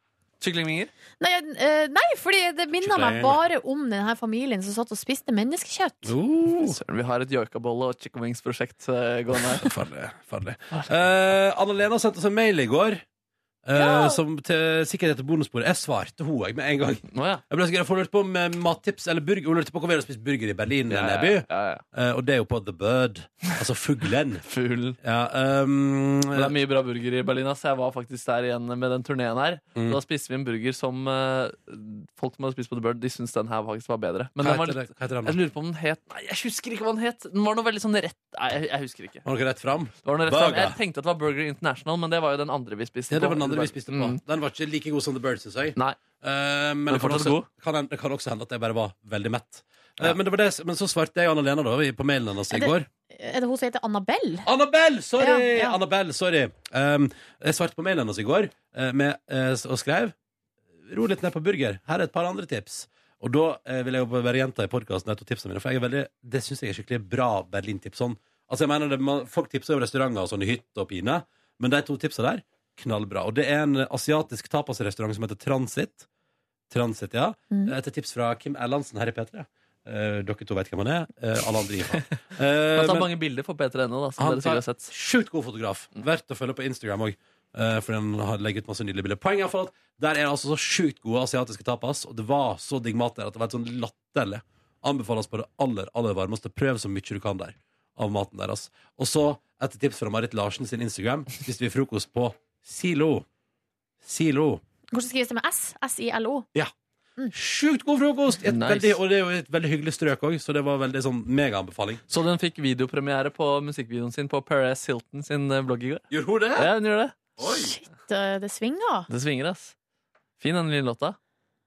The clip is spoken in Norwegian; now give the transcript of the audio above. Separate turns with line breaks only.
Kyklingvinger?
Nei, eh, nei fordi det minner meg
Kylling.
bare om denne familien som satt og spiste menneskekjøtt.
Søren, vi har et joikabolle- og chicken wings-prosjekt eh, gående her.
farlig. farlig. Eh, Anna-Lena sendte oss en mail i går. eh, som til sikkerhet til bonusbordet. Jeg svarte hun jeg, med en gang. Jeg ble så gøy, for hun lurte på om eh, mattips eller burger. Hun lurte på hvor vi hadde spist burger i Berlin.
Ja,
Neby.
ja, ja,
Eh, og det er jo på The Bird. Altså fuglen.
Fuglen.
Ja, um,
Men Det er mye bra burger i Berlin. ass. Jeg var faktisk der igjen med den turneen her.
Mm.
Da spiste vi en burger som eh, folk som hadde spist på The Bird, de syntes den her faktisk var bedre. Men
Hva
den var
heter
litt-
det- hva heter den da?
Jeg lurer på om den het Nei, jeg husker ikke hva den het. Den var noe veldig sånn rett Nei, jeg, jeg husker ikke.
Var det noe rett fram?
Det var noe rett
Burger.
fram. Jeg tenkte at det var Burger International, men det var jo den andre vi spiste
Ja, det
på.
var den andre vi spiste på.
Mm.
Den var ikke like god som The Bird, syns jeg. Eh,
Nei.
men
Men
det kan,
fortsatt
også, kan, hen- det kan også hende at jeg bare var veldig mett. Eh, men, det var det, men så svarte jeg Anna-Lena da vi- på mailen hennes i
Er det-
går.
Er det hun som heter Annabelle?
Annabelle! Sorry!
Ja, ja.
Annabelle, sorry. Um, jeg svarte på mailen hennes i går eh, med, eh, og skrev Ro litt ned på burger. Her er et par andre tips. Og da eh, vil jeg jo bare gjenta i podkasten et av tipsene mine, for jeg er veldig, det syns jeg er skikkelig bra Berlin-tips. Sånn. Altså, jeg mener det, man, folk tipser jo restauranter og sånn i hytte og pine, men de to tipsa der, knallbra. Og det er en asiatisk tapasrestaurant som heter Transit. Transit, ja.
Mm.
Etter tips fra Kim Erlandsen her i P3. Eh, dere to vet hvem han er. Eh, alle andre gir faen. Eh,
Han tar
men-
mange bilder for P3.no, da, som
han
dere sikkert har
er
sett.
sjukt god fotograf. Verdt å følge på Instagram òg. Fordi han har- legger ut masse nydelige bilder. Poenget er for at Der er det altså så sjukt gode asiatiske tapas, og det var så digg mat der at det var helt sånn latterlig. Anbefales på det aller aller varmeste. Prøv så mye du kan der av maten deres. Og så, etter tips fra Marit Larsen sin Instagram, spiste vi frokost på Silo. Silo.
Hvordan skrives det med S? S-I-L-O?
Ja. Sjukt god frokost! Et
Nice.
veldig, og det er jo et veldig hyggelig strøk òg, så det var veldig sånn megaanbefaling.
Så den fikk videopremiere på musikkvideoen sin på Perez Hilton sin eh, blogg i går.
Gjorde hun det?
Ja, hun gjorde det.
Det, det svinger.
Det svinger, ass. Fin den lille låta.